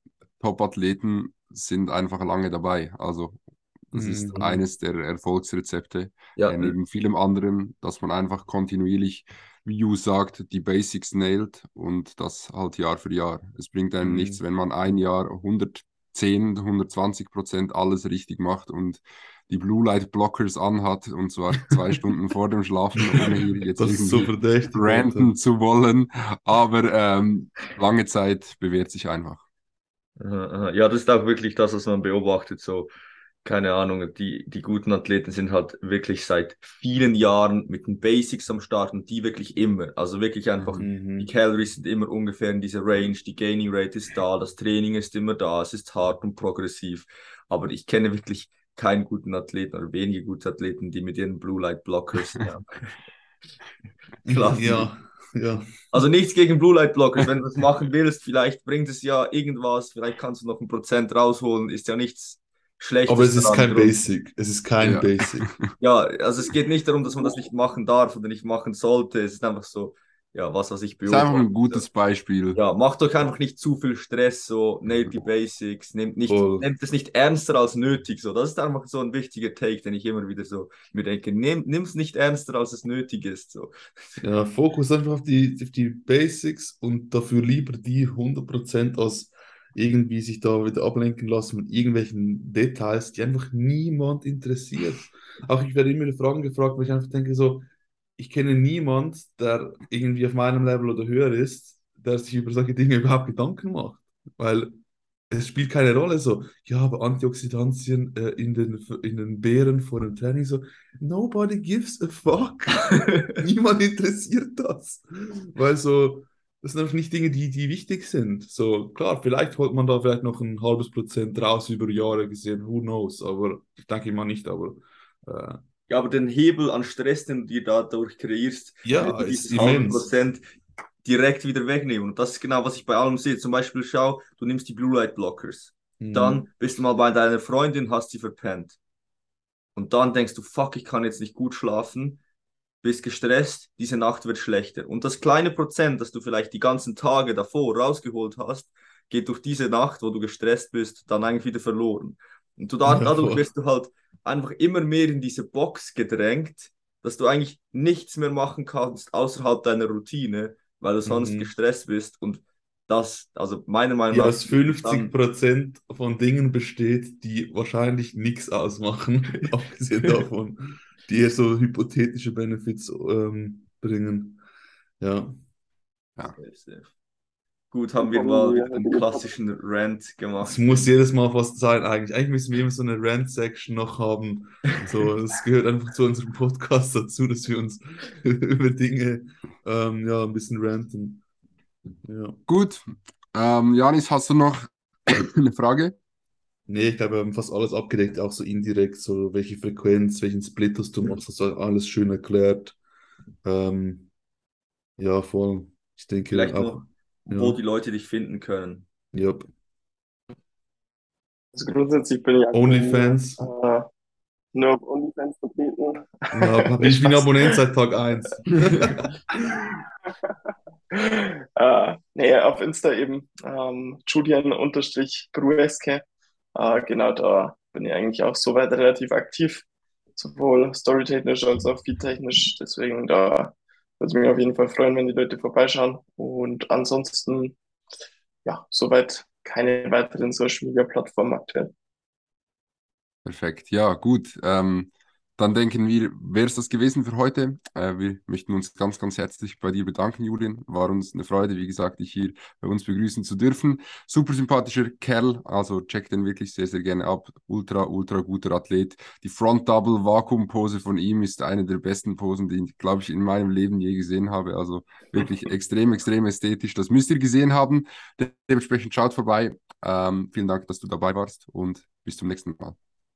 Top-Athleten sind einfach lange dabei, also das mhm. ist eines der Erfolgsrezepte, ja. äh, neben vielem anderen, dass man einfach kontinuierlich, wie Ju sagt, die Basics nailt und das halt Jahr für Jahr. Es bringt einem mhm. nichts, wenn man ein Jahr 110, 120 Prozent alles richtig macht und die Blue Light Blockers anhat und zwar zwei Stunden vor dem Schlafen, ohne hier jetzt das irgendwie so ranten zu wollen. Aber ähm, lange Zeit bewährt sich einfach. Ja, das ist auch wirklich das, was man beobachtet. So, keine Ahnung, die, die guten Athleten sind halt wirklich seit vielen Jahren mit den Basics am Start und die wirklich immer. Also wirklich einfach, mhm. die Calories sind immer ungefähr in dieser Range, die Gaining Rate ist da, das Training ist immer da, es ist hart und progressiv. Aber ich kenne wirklich keinen guten Athleten oder wenige gute Athleten, die mit ihren Blue Light Blockers. ja. ja. Ja. Also nichts gegen Blue Light Blockers. Wenn du das machen willst, vielleicht bringt es ja irgendwas, vielleicht kannst du noch ein Prozent rausholen, ist ja nichts Schlechtes. Aber es ist kein drum. Basic. Es ist kein ja. Basic. ja, also es geht nicht darum, dass man das nicht machen darf oder nicht machen sollte. Es ist einfach so, ja, was, was ich beobachte. Das ist einfach ein gutes Beispiel. Ja, macht euch einfach nicht zu viel Stress, so, nehmt die Basics, nehmt, nicht, nehmt es nicht ernster als nötig, so. Das ist einfach so ein wichtiger Take, den ich immer wieder so mir denke, nimm es nicht ernster, als es nötig ist, so. Ja, Fokus einfach auf die, auf die Basics und dafür lieber die 100% als irgendwie sich da wieder ablenken lassen mit irgendwelchen Details, die einfach niemand interessiert. Auch ich werde immer Fragen gefragt, weil ich einfach denke so, ich kenne niemand, der irgendwie auf meinem Level oder höher ist, der sich über solche Dinge überhaupt Gedanken macht. Weil es spielt keine Rolle so, ja, aber Antioxidantien äh, in, den, in den Beeren vor dem Training so, nobody gives a fuck. Niemand interessiert das. Weil so, das sind einfach nicht Dinge, die, die wichtig sind. So, klar, vielleicht holt man da vielleicht noch ein halbes Prozent raus über Jahre gesehen, who knows, aber ich denke mal nicht, aber äh, ja, aber den Hebel an Stress, den du dir dadurch kreierst, ja, ist immens. Prozent direkt wieder wegnehmen. Und das ist genau, was ich bei allem sehe. Zum Beispiel, schau, du nimmst die Blue Light Blockers. Mhm. Dann bist du mal bei deiner Freundin, hast sie verpennt. Und dann denkst du, fuck, ich kann jetzt nicht gut schlafen, bist gestresst, diese Nacht wird schlechter. Und das kleine Prozent, das du vielleicht die ganzen Tage davor rausgeholt hast, geht durch diese Nacht, wo du gestresst bist, dann eigentlich wieder verloren. Und du da, dadurch wirst du halt einfach immer mehr in diese Box gedrängt, dass du eigentlich nichts mehr machen kannst außerhalb deiner Routine, weil du sonst mhm. gestresst bist und das, also meiner Meinung nach. Dass 50 Prozent von Dingen besteht, die wahrscheinlich nichts ausmachen, abgesehen davon, die eher so hypothetische Benefits ähm, bringen. Ja. ja. Gut, haben wir mal einen klassischen Rant gemacht. Es muss jedes Mal fast sein, eigentlich. Eigentlich müssen wir immer so eine Rant-Section noch haben. So, es gehört einfach zu unserem Podcast dazu, dass wir uns über Dinge ähm, ja, ein bisschen ranten. Ja. Gut. Ähm, Janis, hast du noch eine Frage? Nee, ich glaube, wir haben fast alles abgedeckt, auch so indirekt, so welche Frequenz, welchen Split hast du machst, das ist alles schön erklärt. Ähm, ja, voll. Ich denke Vielleicht auch. Noch wo ja. die Leute dich finden können. Yep. Also grundsätzlich bin ich Onlyfans. Äh, nur auf Onlyfans vertreten. Ja, ich bin Abonnent seit Tag 1. äh, nee, auf Insta eben ähm, Julian-Grueske. Äh, genau, da bin ich eigentlich auch soweit relativ aktiv, sowohl storytechnisch als auch feedtechnisch. Deswegen da würde mich auf jeden Fall freuen, wenn die Leute vorbeischauen. Und ansonsten, ja, soweit keine weiteren Social Media Plattformen aktuell. Perfekt, ja, gut. Ähm, dann denken wir, wäre es das gewesen für heute. Äh, wir möchten uns ganz, ganz herzlich bei dir bedanken, Julian. War uns eine Freude, wie gesagt, dich hier bei uns begrüßen zu dürfen. Super sympathischer Kerl, also check den wirklich sehr, sehr gerne ab. Ultra, ultra guter Athlet. Die Front Double Vakuum Pose von ihm ist eine der besten Posen, die ich, glaube ich, in meinem Leben je gesehen habe. Also wirklich extrem, extrem ästhetisch. Das müsst ihr gesehen haben. De dementsprechend schaut vorbei. Ähm, vielen Dank, dass du dabei warst und bis zum nächsten Mal.